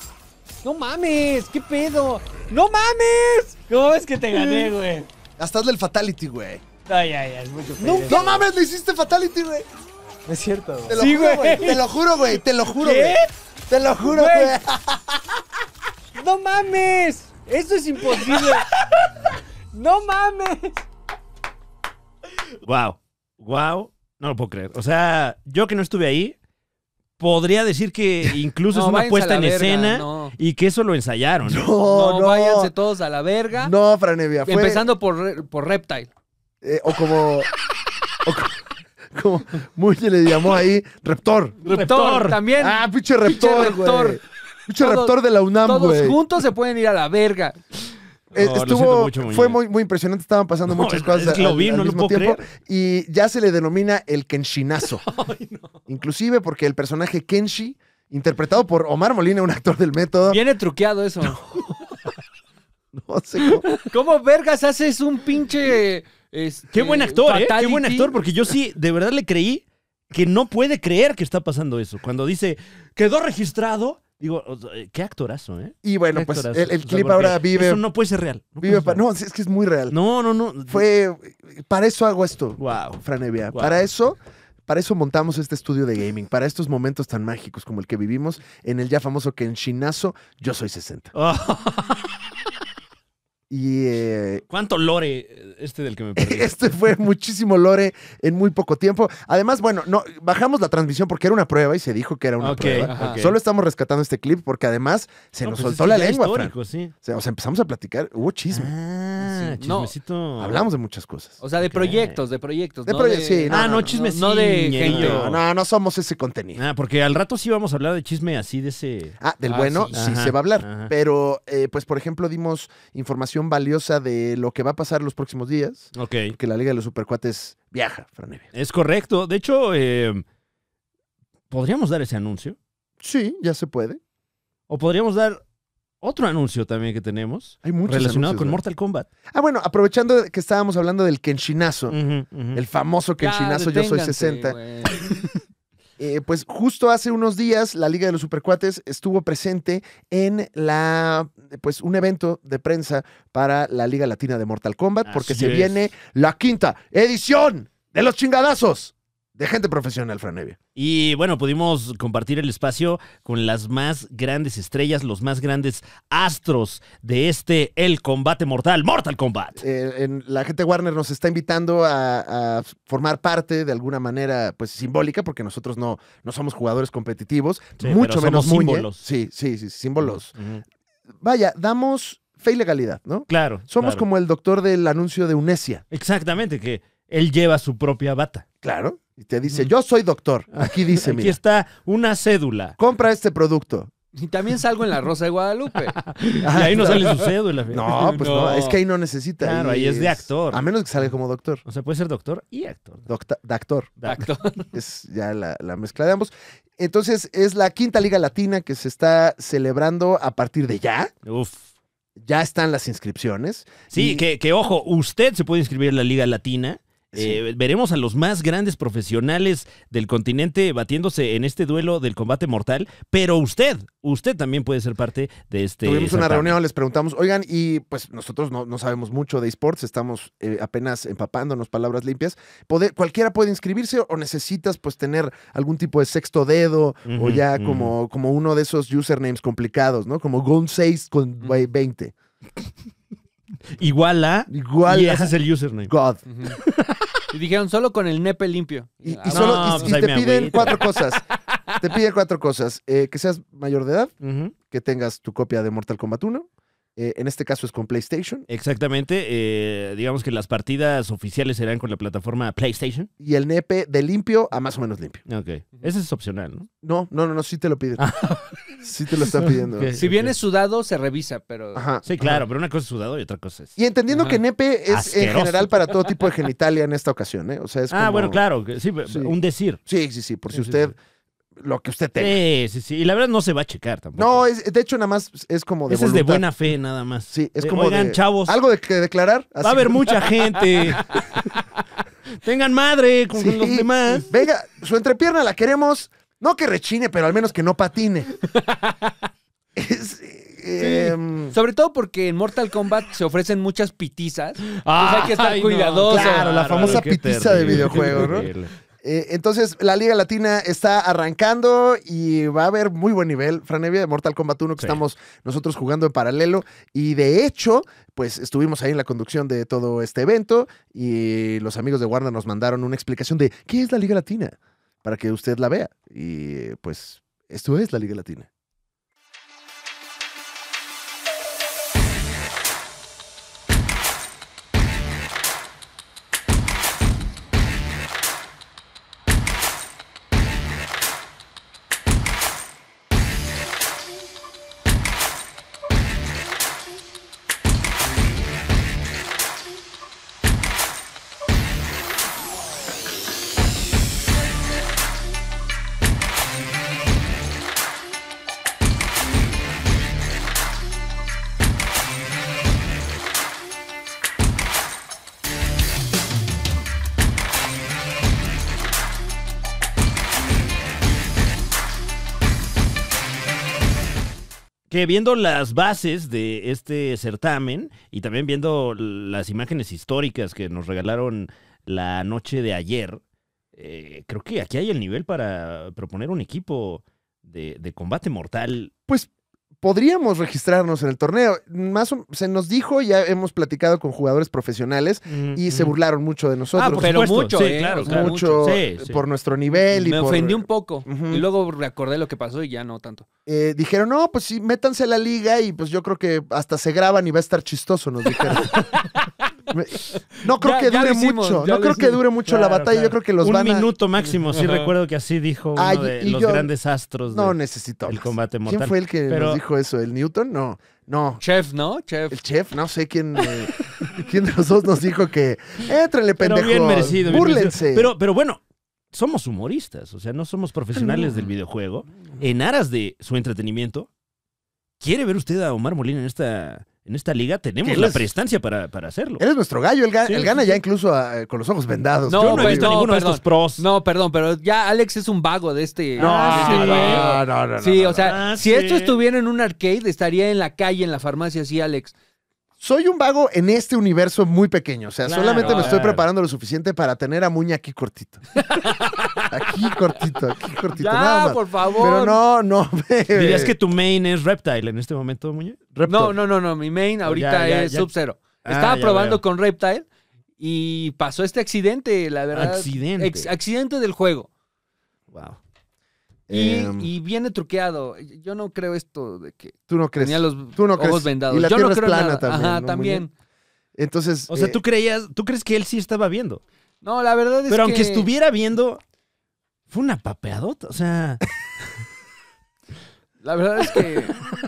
No mames, qué pedo. ¡No mames! ¿Cómo ves que te gané, güey? Hasta hazle el fatality, güey. Ay, ay, ay, es mucho No, pedo. no mames, le hiciste fatality, güey. No es cierto, güey. Te lo Sí, juro, güey. güey. Te lo juro, güey. Te lo juro, ¿Qué? güey. Te lo juro, Güey. güey. ¡No mames! ¡Eso es imposible! ¡No mames! Wow. Wow. No lo puedo creer. O sea, yo que no estuve ahí, podría decir que incluso es una váyanse a puesta la en verga, escena No, y que eso lo ensayaron. No, Oh, no. No, váyanse todos a la verga. No, Franevia. Fue, Empezando por, Re- por Reptile. eh, o como. o co- como muy le llamó ahí, Reptor. Reptor. También. Ah, pinche Pinche Reptor, Reptor. güey. Pinche Todos- Reptor de la UNAM, todos güey. juntos se pueden ir a la verga. No, Eh, lo siento estuvo, mucho, Muñe. fue muy, muy impresionante, estaban pasando No, muchas es- cosas es que lo al- vi, al no lo mismo puedo tiempo. Y ya se le denomina el Kenshinazo. Inclusive porque el personaje Kenshi, interpretado por Omar Molina, un actor del método, Viene truqueado eso. no sé cómo- ¿Cómo vergas haces un pinche. este, Qué buen actor, ¿eh? Qué buen fatality? actor, porque yo sí, de verdad le creí que no puede creer que está pasando eso. Cuando dice, quedó registrado, digo, o sea, qué actorazo, ¿eh? Y bueno, Qué pues actorazo. el, el O sea, clip porque ahora vive... Eso no puede ser real. No, vive puede pa- ser real. no, sí, es que es muy real. no, no, no. Fue... Para eso hago esto, Wow. Franevia. Wow. Para eso... Para eso montamos este estudio de gaming, para estos momentos tan mágicos como el que vivimos en el ya famoso Kenshinazo, yo soy 60. Oh, Y eh, ¿Cuánto lore este del que me perdí? Este fue muchísimo lore en muy poco tiempo. Además, bueno, no bajamos la transmisión porque era una prueba y se dijo que era una Ok, prueba. ajá. ok. Solo estamos rescatando este clip porque además se No, nos pues es soltó que la ya lengua. Fran. histórico, sí. O sea, o sea, empezamos a platicar, hubo chisme, Ah, Sí, no. chismecito. hablamos de muchas cosas. O sea, de Ok. proyectos, de proyectos. De no proye- sí, no, ah, no, no, no, chismecito. no de gente. No, no, no somos ese contenido. Ah, porque al rato sí vamos a hablar de chisme así de ese. Ah, del Ah, bueno sí. sí, Ajá, se va a hablar. ajá. Pero, eh, pues, por ejemplo, dimos información valiosa de lo que va a pasar los próximos días. Ok. Que la Liga de los Supercuates viaja, Franevia. Es correcto. De hecho, eh, podríamos dar ese anuncio. Sí, ya se puede. O podríamos dar otro anuncio también que tenemos Hay muchos relacionado anuncios, con ¿verdad? Mortal Kombat. Ah, bueno, aprovechando que estábamos hablando del Kenshinazo, Ujú, ujú. el famoso Ya, Kenshinazo Yo Soy Ah, deténganse, 60, güey. eh, pues justo hace unos días la Liga de los Supercuates estuvo presente en la, pues un evento de prensa para la Liga Latina de Mortal Kombat, porque Así se es. viene la quinta edición de los chingadazos de gente profesional, Franevia. Y bueno, pudimos compartir el espacio con las más grandes estrellas, los más grandes astros de este El Combate Mortal, Mortal Kombat. Eh, en- la gente Warner nos está invitando a, a formar parte de alguna manera pues simbólica, porque nosotros no, no somos jugadores competitivos, Sí, mucho pero menos somos Muñe. símbolos. Sí, sí, sí, símbolos. Ujú. Vaya, damos fe y legalidad, ¿no? Claro. Somos claro. como el doctor del anuncio de Unesia. Exactamente, que él lleva su propia bata. Claro. Y te dice, yo soy doctor. Aquí dice, Aquí mira, está una cédula. compra este producto. Y también salgo en la Rosa de Guadalupe. Y ahí no sale su cédula. fíjate. Ah, No, pues no. No. es que ahí no necesita. Claro, ahí es de actor. A menos que salga como doctor. O sea, puede ser doctor y actor. Docta- de actor. Exacto. Es ya la, la mezcla de ambos. Entonces, es la quinta liga latina que se está celebrando a partir de ya. Uf. Ya están las inscripciones. Sí, Y- que, que, ojo, usted se puede inscribir en la Liga Latina. Sí. Eh, veremos a los más grandes profesionales del continente batiéndose en este duelo del combate mortal, pero usted, usted también puede ser parte de este. Tuvimos una certamen. reunión, les preguntamos, oigan, y pues nosotros no, no sabemos mucho de esports, estamos eh, apenas empapándonos palabras limpias. Poder, ¿Cualquiera puede inscribirse o necesitas pues tener algún tipo de sexto dedo o Ujú, ya ujú. como, como uno de esos usernames complicados, ¿no? Como Gon6 con güey, 20. Igual a. Igual Y a ese es el username. God. Y dijeron solo con el nepe limpio. Y, y Ah, solo, bueno. y- No, y pues ahí te mi piden agüita. cuatro cosas. Te piden cuatro cosas. Eh, que seas mayor de edad, Ujú. que tengas tu copia de Mortal Kombat 1. eh, en este caso es con PlayStation. Exactamente. eh, digamos que las partidas oficiales serán con la plataforma PlayStation. Y el nepe de limpio a más o menos limpio. Ok. Ese es opcional, ¿no? No, no, no, no, sí te lo piden. Sí te lo están pidiendo. Ah. Ok. Si viene sudado, se revisa, pero. Ajá. Sí, claro, pero una cosa es sudado y otra cosa es. Y entendiendo Ajá. que nepe es en Asqueroso. general para todo tipo de genitalia en esta ocasión, ¿eh? O sea, es Ah, como- bueno, claro. que- Sí, Sí. un decir. Sí, sí, sí, por si Sí, sí, usted, lo que usted tenga. Sí, sí, sí. Y la verdad no se va a checar tampoco. No, es, de hecho, nada más es como de Ese es de voluntad. buena fe nada más. Sí, es Eh, como Oigan, de- chavos, Algo de que declarar. va a haber mucho mucha gente. Tengan madre con Sí. los demás. Venga, su entrepierna la queremos, no que rechine, pero al menos que no patine. Es, eh, em, Sobre todo porque en Mortal Kombat se ofrecen muchas pitizas. Ah, Pues hay que estar ay, no. cuidadoso. Claro, la famosa qué pitiza de videojuego, ¿no? terrible. eh, entonces, la Liga Latina está arrancando y va a haber muy buen nivel. Franevia de Mortal Kombat 1 que Sí. estamos nosotros jugando en paralelo. Y de hecho, pues estuvimos ahí en la conducción de todo este evento y los amigos de Warner nos mandaron una explicación de qué es la Liga Latina. para que usted la vea. Y eh, pues esto es la Liga Latina. Que viendo las bases de este certamen y también viendo las imágenes históricas que nos regalaron la noche de ayer, eh, creo que aquí hay el nivel para proponer un equipo de, de combate mortal. Pues podríamos registrarnos en el torneo. Más o- se nos dijo, ya hemos platicado con jugadores profesionales y se burlaron mucho de nosotros. Ah, por Pero supuesto. mucho, Sí, ¿eh? claro, O sea, claro. mucho Sí, eh, sí. por nuestro nivel y Me por- ofendí un poco. Ujú. Y luego recordé lo que pasó y ya no tanto. eh, dijeron, no, pues sí, métanse a la liga y pues yo creo que hasta se graban y va a estar chistoso, nos dijeron. Me- no creo Ya- que ya dure lo hicimos, mucho, ya no lo creo que hicimos. dure mucho la Claro, batalla, yo claro. creo que los un van a... minuto máximo, sí Ajá. recuerdo que así dijo uno Ay, de y los yo- grandes astros No de- necesitamos. del combate mortal. ¿Quién fue el que Pero- nos dijo eso? ¿El Newton? No, no. Chef, ¿no? Chef. El chef, no sé quién, eh, quién de los dos nos dijo que éntrenle Pero pendejo. bien merecido. bien Búrlense. merecido. Pero, pero bueno, somos humoristas, o sea, no somos profesionales del videojuego. En aras de su entretenimiento, ¿quiere ver usted a Omar Molina en esta, en esta liga? Tenemos ¿Qué la es? prestancia para, para hacerlo. Eres nuestro gallo, él, ga- Sí, él sí, gana sí. ya incluso ah, con los ojos vendados. No, Yo no he pues, visto no, ninguno de estos perdón. pros. No, perdón, pero ya Alex es un vago de este. No, de este sí. no, torneo. no, no, Sí, no, o sea, Ah, si sí. esto estuviera en un arcade, estaría en la calle, en la farmacia, así, Alex. soy un vago en este universo muy pequeño. O sea, Claro, solamente me estoy claro. preparando lo suficiente para tener a Muña aquí cortito. aquí cortito, aquí cortito. nada Ya, más. por favor. Pero no, no. bebé. ¿Dirías que tu main es Reptile en este momento, Muñe? No, Raptor. no, no, no, mi main ahorita Ya, ya, es ya. Sub-Zero. Ah, Estaba ya probando veo. con Reptile y pasó este accidente, la verdad. Accidente. Ex- accidente del juego. Wow. Y, Em, y viene truqueado. Yo no creo esto de que tú no crees. tenía los Tú no crees. ojos vendados. Y la Yo no tierra es creo plana nada. también, Ajá, ¿no, también. Entonces. O sea, eh, tú creías, tú crees que él sí estaba viendo. No, la verdad es Pero que... aunque estuviera viendo, fue una papeadota. O sea, La verdad es que...